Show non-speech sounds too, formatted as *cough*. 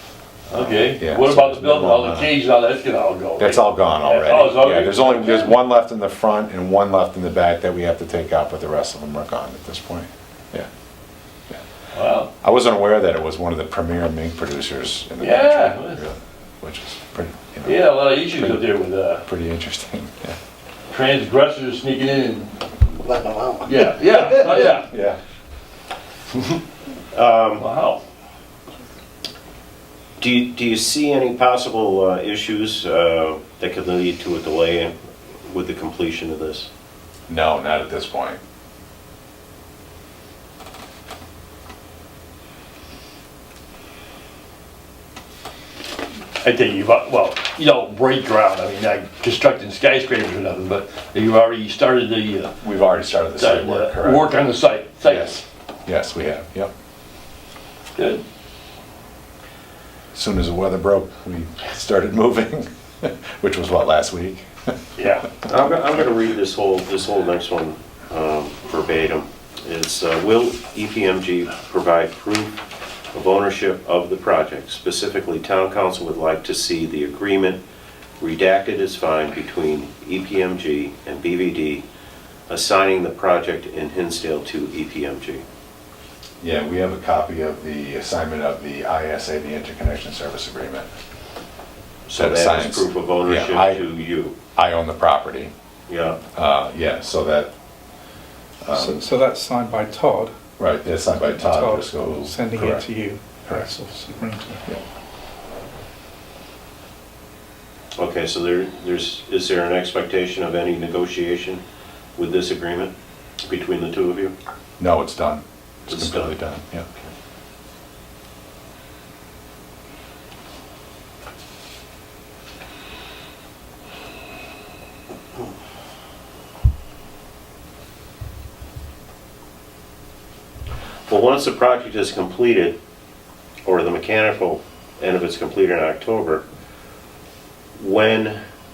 and, okay, Yeah, what so about it's the building, all the normal, uh, cages, all that's gonna all go, right? That's all gone already. Oh, it's all yeah, good? there's only there's one left in the front and one left in the back that we have to take out, but the rest of them are gone at this point. Yeah. Wow, I wasn't aware that it was one of the premier mink producers in the Yeah. country, really, which is pretty you know, yeah, a lot of issues up there with, uh, pretty interesting. *laughs* Yeah. transgressors sneaking in and, let them out. yeah, yeah, oh, yeah, Yeah. wow. Do you, do you see any possible uh, issues uh, that could lead to a delay in- with the completion of this? No, not at this point. I think you've, al- well, you don't break ground, I mean, not constructing skyscrapers or nothing, but you've already started the, uh, We've already started the site work, the correct? work on the site, Yes, site, yes, we have, yep. good. As Soon as the weather broke, we *laughs* started moving, *laughs* which was what, last week? Yeah, I'm, go- I'm gonna read this whole, this whole next one um, verbatim. It's, uh, will EPMG provide proof of ownership of the project? Specifically, town council would like to see the agreement redacted as fine between E EPMG and BVD assigning the project in Hinsdale to E EPMG. Yeah, we have a copy of the assignment of the ISA, the Interconnection Service Agreement. So That that is assigns- proof of ownership Yeah, I- to you. I own the property, Yeah, uh, yeah, so that, So, so that's signed by Todd. right, that's signed by Um, Todd Todd Driscoll. sending it correct. to you. Correct. So, so bring it to- okay, so there, there's, is there an expectation of any negotiation with this agreement between the two of you? No, it's done. It's It's completely done, yeah. Well, once the project is completed, or the mechanical end of it's completed in October, when